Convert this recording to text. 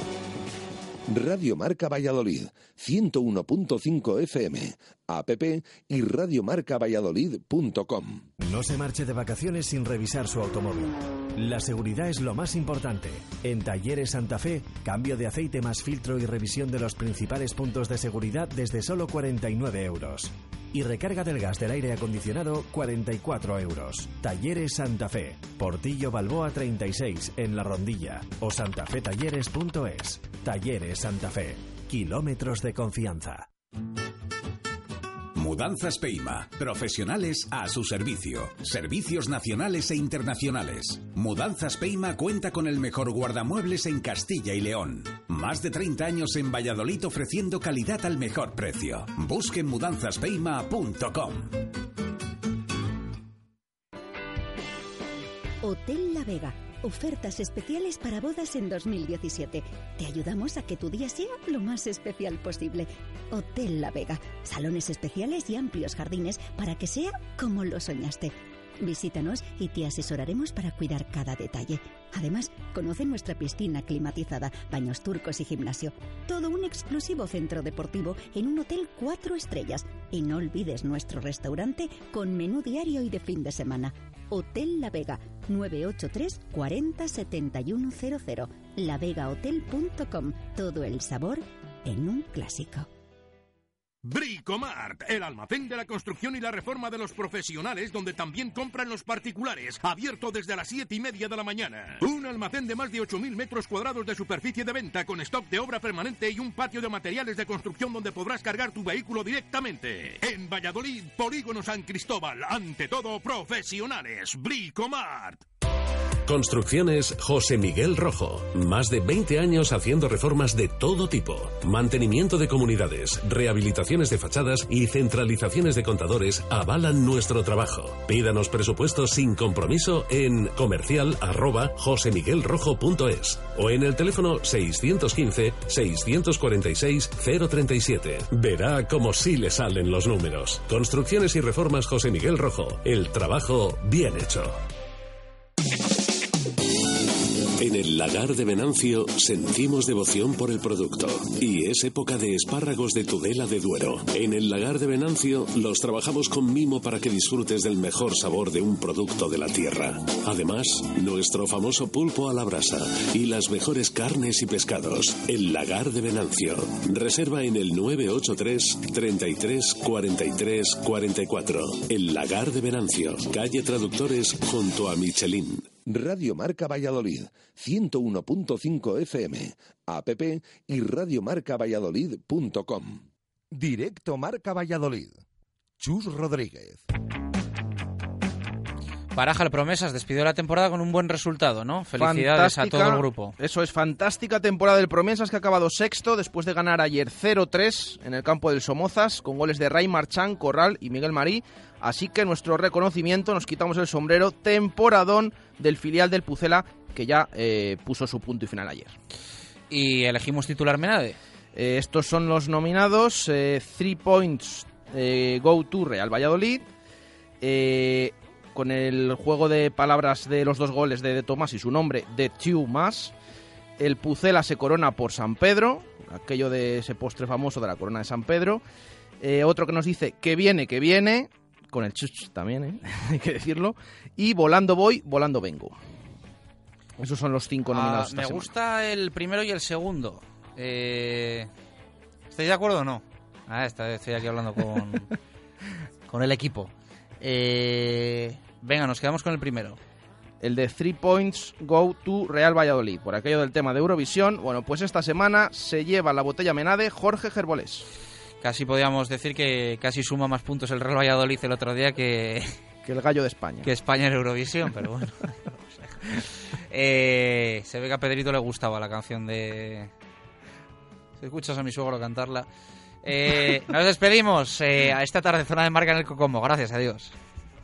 Radio Marca Valladolid, 101.5 FM, app y radiomarcavalladolid.com. No se marche de vacaciones sin revisar su automóvil. La seguridad es lo más importante. En Talleres Santa Fe, cambio de aceite más filtro y revisión de los principales puntos de seguridad desde solo 49 euros. Y recarga del gas del aire acondicionado 44 euros. Talleres Santa Fe, Portillo Balboa 36 en La Rondilla o santafetalleres.es. Talleres Santa Fe, kilómetros de confianza. Mudanzas Peima. Profesionales a su servicio. Servicios nacionales e internacionales. Mudanzas Peima cuenta con el mejor guardamuebles en Castilla y León. Más de 30 años en Valladolid ofreciendo calidad al mejor precio. Busque mudanzaspeima.com. Hotel La Vega. Ofertas especiales para bodas en 2017. Te ayudamos a que tu día sea lo más especial posible. Hotel La Vega. Salones especiales y amplios jardines para que sea como lo soñaste. Visítanos y te asesoraremos para cuidar cada detalle. Además, conoce nuestra piscina climatizada, baños turcos y gimnasio. Todo un exclusivo centro deportivo en un hotel cuatro estrellas. Y no olvides nuestro restaurante con menú diario y de fin de semana. Hotel La Vega, 983 40 7100. lavegahotel.com. Todo el sabor en un clásico. Bricomart, el almacén de la construcción y la reforma de los profesionales, donde también compran los particulares, abierto desde las siete y media de la mañana. Un almacén de más de 8.000 metros cuadrados de superficie de venta, con stock de obra permanente y un patio de materiales de construcción donde podrás cargar tu vehículo directamente. En Valladolid, Polígono San Cristóbal, ante todo profesionales, Bricomart. Construcciones José Miguel Rojo. Más de 20 años haciendo reformas de todo tipo. Mantenimiento de comunidades, rehabilitaciones de fachadas y centralizaciones de contadores avalan nuestro trabajo. Pídanos presupuestos sin compromiso en comercial arroba o en el teléfono 615 646 037. Verá cómo sí le salen los números. Construcciones y reformas José Miguel Rojo. El trabajo bien hecho. El lagar de Venancio sentimos devoción por el producto y es época de espárragos de Tudela de Duero. En el lagar de Venancio los trabajamos con mimo para que disfrutes del mejor sabor de un producto de la tierra. Además, nuestro famoso pulpo a la brasa y las mejores carnes y pescados. El lagar de Venancio. Reserva en el 983 33 43 44. El lagar de Venancio. Calle Traductores junto a Michelin. Radio Marca Valladolid, 101.5 FM, app y radiomarcavalladolid.com. Directo Marca Valladolid. Chus Rodríguez. Baraja el Promesas despidió la temporada con un buen resultado, ¿no? Felicidades a todo el grupo. Eso es, fantástica temporada del Promesas que ha acabado sexto después de ganar ayer 0-3 en el campo del Somozas con goles de Ray Marchán, Corral y Miguel Marí. Así que nuestro reconocimiento, nos quitamos el sombrero, temporadón del filial del Pucela que ya eh, puso su punto y final ayer. ¿Y elegimos titular Menade? Eh, estos son los nominados. Eh, three Points Go to Real Valladolid. con el juego de palabras de los dos goles de, de Tomás y su nombre, de Two Más. El Pucela se corona por San Pedro, aquello de ese postre famoso de la corona de San Pedro. otro que nos dice que viene, que viene con el chuch también, ¿eh? hay que decirlo. Y volando voy, volando vengo. Esos son los cinco nominados. Ah, me gusta el primero y el segundo. Eh... ¿Estáis de acuerdo o no? Ah, estoy aquí hablando con, con el equipo. Eh... Venga, nos quedamos con el primero. El de Three Points Go to Real Valladolid. Por aquello del tema de Eurovisión. Bueno, pues esta semana se lleva la botella Menade Jorge Gerbolés casi podíamos decir que casi suma más puntos el Real Valladolid el otro día que, que el gallo de España. Que España en Eurovisión, pero bueno. eh, se ve que a Pedrito le gustaba la canción de... Si escuchas a mi suegro cantarla. Eh, nos despedimos eh, a esta tarde zona de marca en el Cocomo. Gracias, adiós.